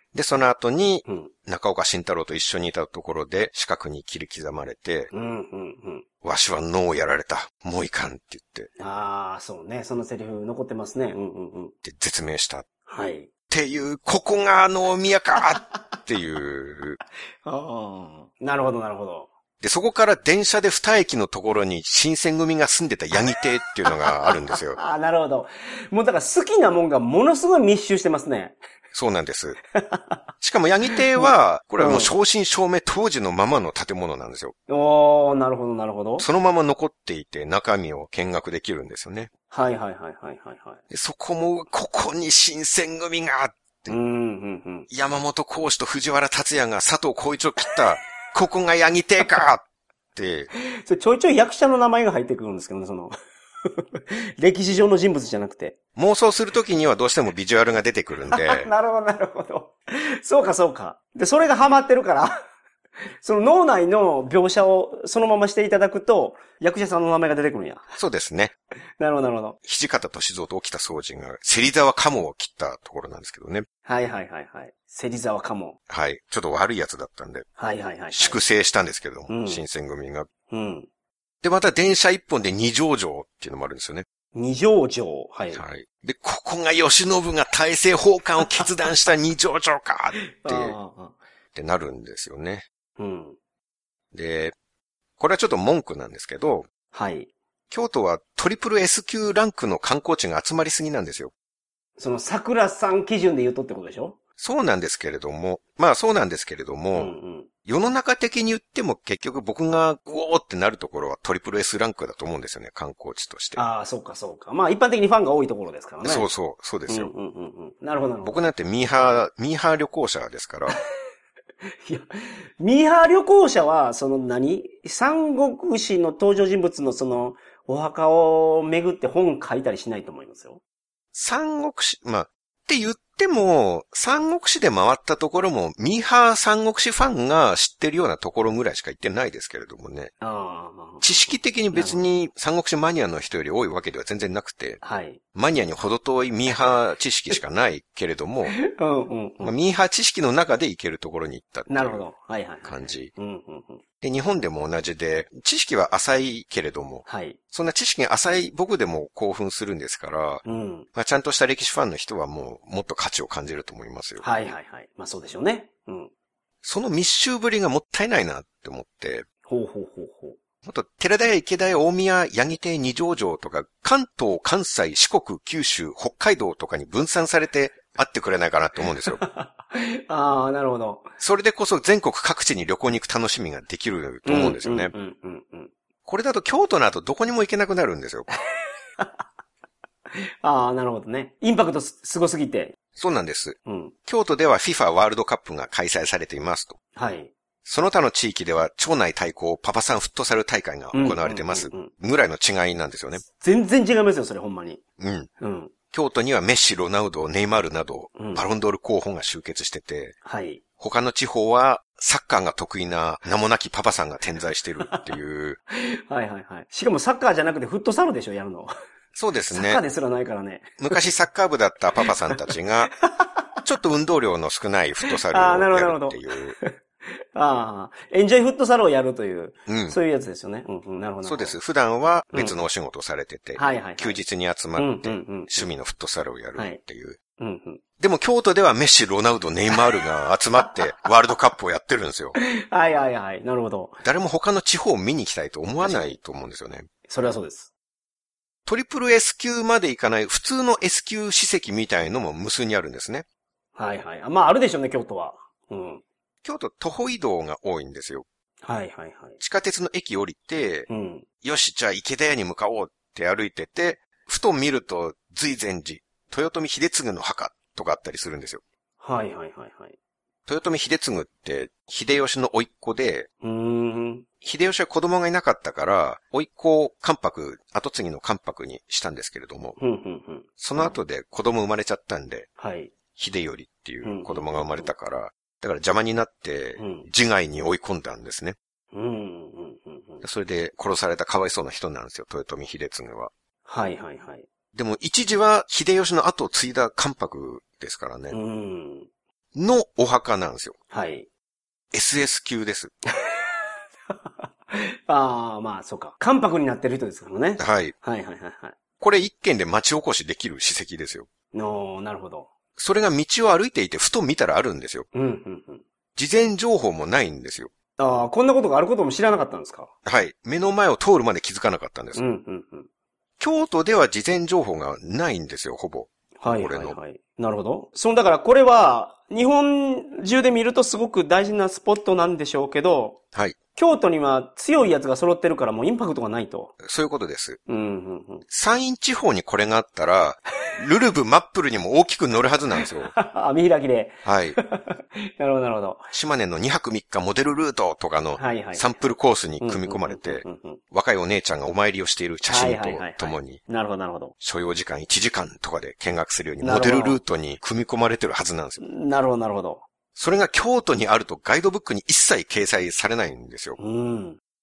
で、その後にうん。中岡慎太郎と一緒にいたところで四角に切り刻まれて、うんうんうん。わしは脳をやられた。もういかんって言っああ、そうね。そのセリフ残ってますね。うんうんうん。て、で、絶命した。っはい。ていう、ここがあの宮かっていう。ああ。なるほどなるほど。で、そこから電車で二駅のところに新選組が住んでたヤギ亭っていうのがあるんですよ。ああ、なるほど。もうだから好きなもんがものすごい密集してますね。そうな んです。しかもヤギ亭は、これはもう正真正銘当時のままの建物なんですよ。おー、なるほどなるほど。そのまま残っていて中身を見学できるんですよね。はいはいはいはいはいはい。でそこも、ここに新選組がうんうんうん。山本講師と藤原達也が佐藤浩一を切 った、ここがヤギ亭かって、それちょいちょい役者の名前が入ってくるんですけどね、その。 歴史上の人物じゃなくて。妄想するときにはどうしてもビジュアルが出てくる んで、なるほど、なるほど。そうか、そうか。で、それがハマってるから、 その脳内の描写をそのまましていただくと、役者さんの名前が出てくるんや。そうですね。なるほど、なるほど。土方歳三と起きた掃除が、芹沢鴨を切ったところなんですけどね。はいはいはいはい。芹沢かも。はい。ちょっと悪いやつだったんで、はいはいはい、はい。粛清したんですけれども、うん新選組が。うん。で、また電車一本で二条城っていうのもあるんですよね。二条城。はい。はい。で、ここが慶喜が大政奉還を決断した二条城かあてあああってなるんですよね。うん。で、これはちょっと文句なんですけど、はい。京都はトリプル S 級ランクの観光地が集まりすぎなんですよ。その桜さん基準で言うとってことでしょそうなんですけれども、まあそうなんですけれどうんも、うん。世の中的に言っても結局僕がうおーってなるところはトリプル S ランクだと思うんですよね、観光地として。ああ、そうかそうか。まあ一般的にファンが多いところですからね。そうそう、そうですうよ。んうんうんうん。なるほどなるほど。僕なんてミーハー、ミーハー旅行者ですから、いや、ミーハー旅行者は、その何三国志の登場人物のその、お墓を巡って本書いたりしないと思いますよ。三国志、まあ、って言っても、三国志で回ったところも、ミーハー三国志ファンが知ってるようなところぐらいしか行ってないですけれどもね。ああ、まあ知識的に別に三国志マニアの人より多いわけでは全然なくて、はい。マニアに程遠いミーハー知識しかないけれ ども、うんうんまあうん。ミーハー知識の中で行けるところに行ったっていなるほうど。はいはいはい。感じ。うんうんうん。で、日本でも同じで、知識は浅いけれども、はい。そんな知識が浅い僕でも興奮するんですから、うん。まあ、ちゃんとした歴史ファンの人はもう、もっと価値を感じると思いますよ。はいはいはい。まあそうでしょうね。うん。その密集ぶりがもったいないなって思って、ほうほうほうほう。もっと寺田や池田や大宮、八木亭、二条城とか、関東、関西、四国、九州、北海道とかに分散されてあってくれないかなと思うん ですよ。ああ、なるほど。それでこそ全国各地に旅行に行く楽しみができると思うんですよね。うんうんうんうん。これだと京都の後どこにも行けなくなるんですよ。ああ、なるほどね。インパクトすすごすぎて。そうなんです。うん。京都では FIFA ワールドカップが開催されていますと。はい。その他の地域では町内対抗パパさんフットサル大会が行われてますうんうんうん。ぐらいの違いなんですよね。全然違いますよ、それほんまに。うん。うん。京都にはメッシ、ロナウド、ネイマールなどうん、バロンドール候補が集結してて、はい。他の地方はサッカーが得意な名もなきパパさんが点在してるっ ていう。はいはいはい。しかもサッカーじゃなくてフットサルでしょ、やるの。そうですサッカーね。ですらないからね。昔サッカー部だったパパさんた ちが、ちょっと運動量の少ないフットサルあーなるをほどやるっていう。ああ、エンジョイフットサルをやるという、うん。そういうやつですよね。うんうん、なるほど。そうです。。普段は別のお仕事をされてて、はいはいはい。休日に集まうんうっんてうん。趣味のフットサルをやるっていう。うんうん。でも京都ではメッシ、ロナウド、ネイマールが集まってワールドカップをやってるんですよ。はいはいはい。なるほど。誰も他の地方を見に行きたいと思わないと思うんですよね。それはそうです。トリプル S 級までいかない普通の S 級史跡みたいのも無数にあるんですね。はいはい。あまああるでしょうね、京都は。うん。京都徒歩移動が多いんですよ。はいはいはい。地下鉄の駅降りて、うん。よし、じゃあ池田屋に向かおうって歩いてて、ふと見ると随前寺、豊臣秀次の墓とかあったりするんですよ。はいはいはいはい。豊臣秀次って、秀吉の甥っ子で、うーん。秀吉は子供がいなかったから、甥っ子を関白、後継ぎの関白にしたんですけれども、ふんふんふん。その後で子供生まれちゃったんで、はい。秀頼っていう子供が生まれたから、だから邪魔になってうん、自害に追い込んだんですね。うんうんうんうんうん。それで殺されたかわいそうな人なんですよ、豊臣秀次は。はいはいはい。でも一時は秀吉の後を継いだ関白ですからうね、ん。のお墓なんですよ。はい。 SS 級です。ああ、まあ、そうか。関白になってる人ですからね。はい。はいはいはいはい。これ一軒で町おこしできる史跡ですよ。のーなるほど。それが道を歩いていて、ふと見たらあるんですよ。うんうんうん。事前情報もないんですよ。ああ、こんなことがあることも知らなかったんですか。はい。目の前を通るまで気づかなかったんです。うんうんうん。京都では事前情報がないんですよ、ほぼ。はいこはれいのはい。なるほど。その、だからこれは、日本中で見るとすごく大事なスポットなんでしょうけど、はい。京都には強いやつが揃ってるからもうインパクトがないと。そういうことです。うんうんうん。 山陰地方にこれがあったら、ルルブマップルにも大きく乗るはずなんですよ。あ、見開きで。はい。なるほどなるほど。島根の2泊3日モデルルートとかのはいはい。サンプルコースに組み込まれてう、んうんうんうん若いお姉ちゃんがお参りをしている写真と共に、なるほどなるほど。所要時間1時間とかで見学するようになモるほデどルルートに組み込まれてるはずなんですよ。なるほどなるほど。それが京都にあるとガイドブックに一切掲載されないんですよ。うん。